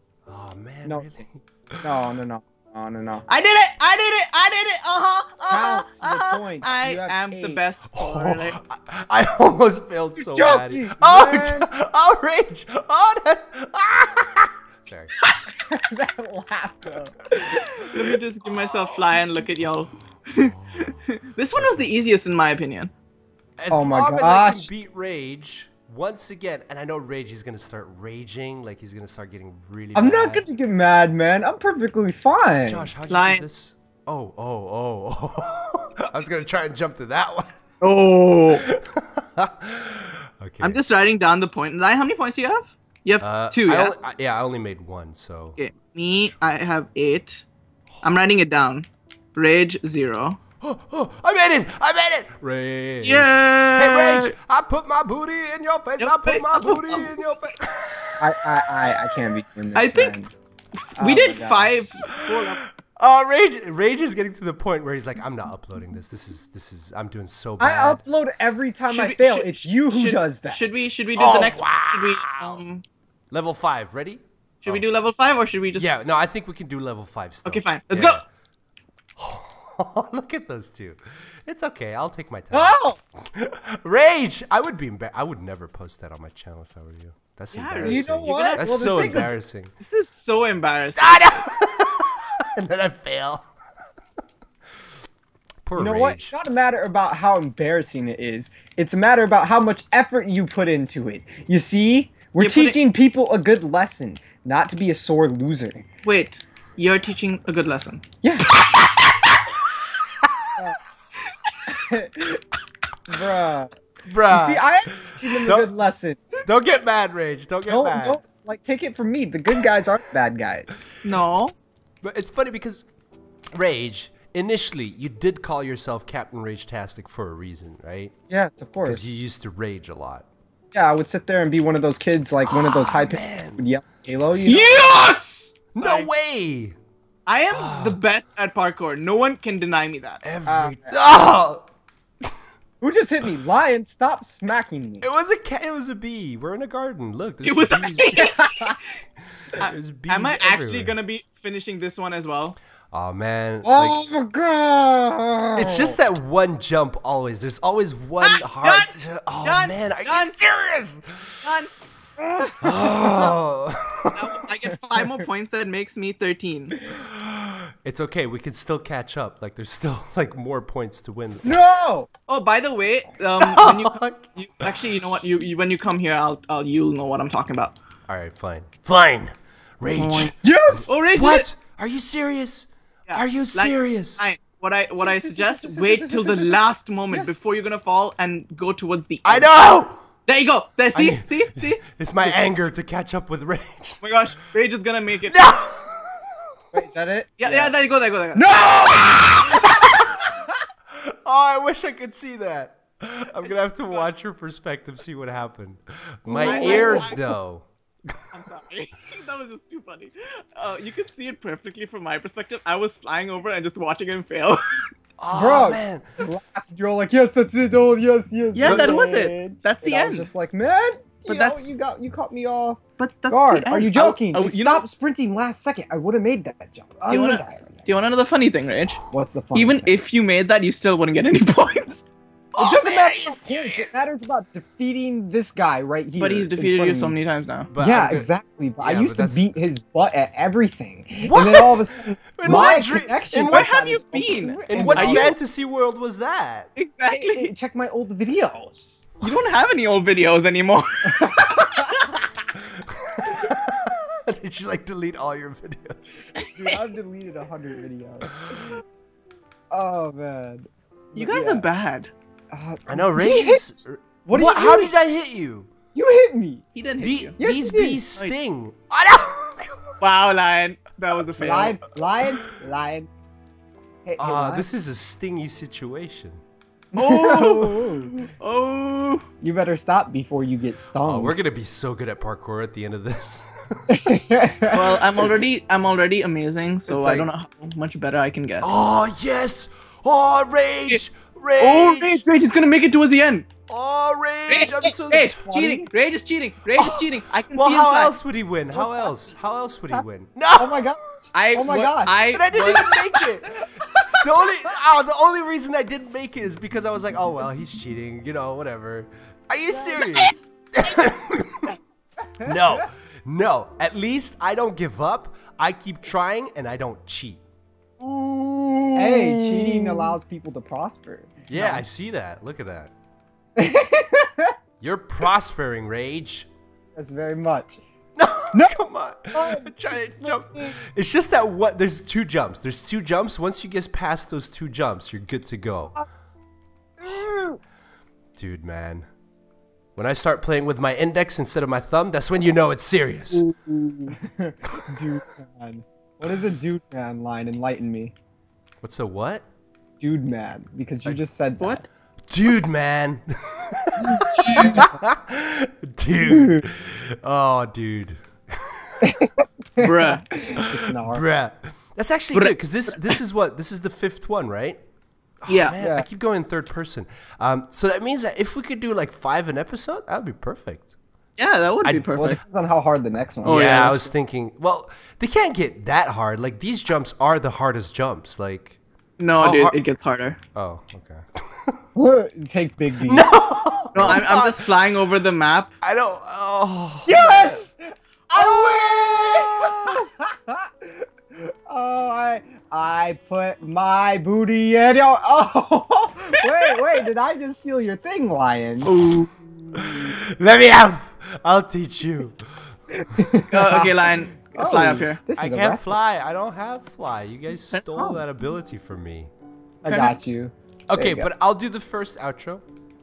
Oh man, No. really? No, no, no, no, no, no. I did it! I did it! I did it! Uh huh! Uh huh! Uh-huh. points. I You have am the best player. I, I almost failed so bad. joking, Oh, man. Oh, rage! Oh, no. Sorry. that laughter. Let me just give myself fly and look at y'all. this one was the easiest in my opinion. As Oh my long as I can gosh. beat Rage once again, and I know Rage is gonna start raging, like he's gonna start getting really. I'm bad. not gonna get mad, man. I'm perfectly fine. Josh, how'd you do this? Oh, oh, oh! oh. I was gonna try and jump to that one. Oh. Okay. I'm just writing down the point. Lion, how many points do you have? You have Uh, two, I yeah? only, I, yeah, I only made one, so. Okay, me, I have eight. I'm writing it down. Rage, zero. Oh, oh, I made it! I made it! Rage. Yeah! Hey, Rage! I put my booty in your face. Your I put face, my booty my in your face. I, I, I, I can't be doing this. I think- man. We Oh did five. Four levels. Oh, Rage! Rage is getting to the point where he's like, "I'm not uploading this. This is this is. I'm doing so bad. I upload every time Should I we- fail. should- it's you who should- does that. Should we? Should we do Oh, the next? Should we? Um. Level five. Ready? Should we oh. do level five or should we just? Yeah. No, I think we can do level five still. Okay, fine. Let's Yeah. go. Look at those two. It's okay. I'll take my time. Oh, Rage! I would be. Embar- I would never post that on my channel if I were you. That's Yeah, embarrassing. you know what? That's Well, so thing is- embarrassing. This is so embarrassing. I know. and then I fail. Poor You know Rage. what? It's not a matter about how embarrassing it is. It's a matter about how much effort you put into it. You see, we're You're putting- teaching people a good lesson, not to be a sore loser. Wait, you're teaching a good lesson. Yeah. Bruh. Bruh. You see, I am teaching them a good lesson. Don't get mad, Rage. Don't get Don't, mad. don't, like, take it from me. The good guys aren't bad guys. No. But it's funny because Rage, initially, you did call yourself Captain Rage Tastic for a reason, right? Yes, of course. Because you used to rage a lot. Yeah, I would sit there and be one of those kids, like one of those ah, high pitched man. would yell Halo. You know? Yes. No Sorry. way! I am ah. the best at parkour. No one can deny me that. Every oh! Who just hit me? Lion, stop smacking me. It was a cat. It was a bee. We're in a garden. Look, there's It was. bees. there's bees Am I actually gonna be finishing this one as well? Oh man. Oh like, my god! it's just that one jump always. There's always one Ah, hard. done, ju- oh done, man, are done. you serious? Done. Oh. Now I get five more points. That makes me 13. it's okay. We can still catch up. Like there's still like more points to win. no. Oh, by the way, um, when you, you actually, you know what? You, you when you come here, I'll, I'll you'll know what I'm talking about. All right, fine. Fine. Rage. Yes. Oh, Rage, What? Are you serious? Yeah. Are you Like, serious? What I what I Yes, yes, yes, suggest, yes, yes, wait till the yes, yes. last moment Yes. before you're gonna fall and go towards the. I know. There you go. There, see, I- see, see. It's my anger to catch up with rage. Oh my gosh, Rage is gonna make it. No. Wait, is that it? Yeah, yeah, there you go, there you go, there you go. No. Oh, I wish I could see that. I'm gonna have to watch your perspective, see what happened. My My- ears, though. I'm sorry. that was just too funny. Uh, you could see it perfectly from my perspective. I was flying over and just watching him fail. Oh Bro. man. You're all like, yes, that's it. Oh, yes, yes. Yeah, yes, that was it. That's the And I was end. just like, man. But you that's- know, you got you caught me off but that's guard. the Are you joking? I- It you know- sprinting last second. I would have made that jump. Do you wanna- Do you want to know the funny thing, Rage? What's the fun? Even thing? if you made that, you still wouldn't get any points. It doesn't matter about points. It matters about defeating this guy right here. But he's in defeated you so many times now. But yeah, exactly. But Yeah, I but used to beat his butt at everything. What? And then all of a sudden, In my what dream- connection. in got what have you been? In and what I- fantasy world was that? Exactly. Hey, check my old videos. You don't have any old videos anymore. Did you like delete all your videos? Dude, I've deleted a hundred videos. Oh man. You But guys yeah. are bad. Uh, I know, he Rage. hit- What, What? How did I hit you? You hit me. He didn't hit The, you. Yes, these you bees Wait. sting. I know. Wow, Lion. That was a fail. Lion, lion, lion. Hey, hey, Ah, this is a stingy situation. Oh. oh. you better stop before you get stung. Oh, we're gonna be so good at parkour at the end of this. Well, I'm already I'm already amazing, so It's I don't know how much better I can get. oh yes! Oh rage! Rage! Oh, Rage, Rage is gonna make it towards the end. Oh rage! I'm so hey, sorry. cheating. Rage is cheating. Rage is oh. cheating. I can Well, see how inside. else would he win? How else? How else would he win? No! oh my god. I, Oh my wa- gosh. I, And I didn't even make it. The only oh, the only reason I didn't make it is because I was like, oh well, he's cheating, you know, whatever. Are you serious? no, no. At least I don't give up. I keep trying and I don't cheat. Hey, cheating allows people to prosper. Yeah, I see that. Look at that. You're prospering, Rage. That's very much. No, No. come on. I'm trying to jump. It's just that what there's two jumps. There's two jumps. Once you get past those two jumps, you're good to go. Dude, man. When I start playing with my index instead of my thumb, that's when you know it's serious. Dude man. What is a dude man line? Enlighten me. What's a what? Dude man. Because you just said that. What? Dude, man. dude. Oh, dude. Bruh. It's. Bruh. That's actually Bruh. good because this this is what this is the fifth one, right? yeah. Man, Yeah. I keep going third person. Um, so that means that if we could do like five an episode, that would be perfect. Yeah, that would be I- Well, it perfect. depends on how hard the next one. Oh, is. yeah, yeah, I that's was thinking. Well, they can't get that hard. Like these jumps are the hardest jumps. Like, no, dude, hard- it gets harder. oh, okay. Take Big D. No, I'm, I'm just flying over the map. I don't. Oh, Yes! I ah! win! oh, I I put my booty in your. Oh, wait, wait! Did I just steal your thing, Lion? Ooh. let me out. I'll teach you. Oh, okay, Lion, oh, fly Oh, up here. This is I a can't wrestling. fly. I don't have fly. You guys stole wrong. that ability from me. I got you. Okay, you go. but I'll do the first outro.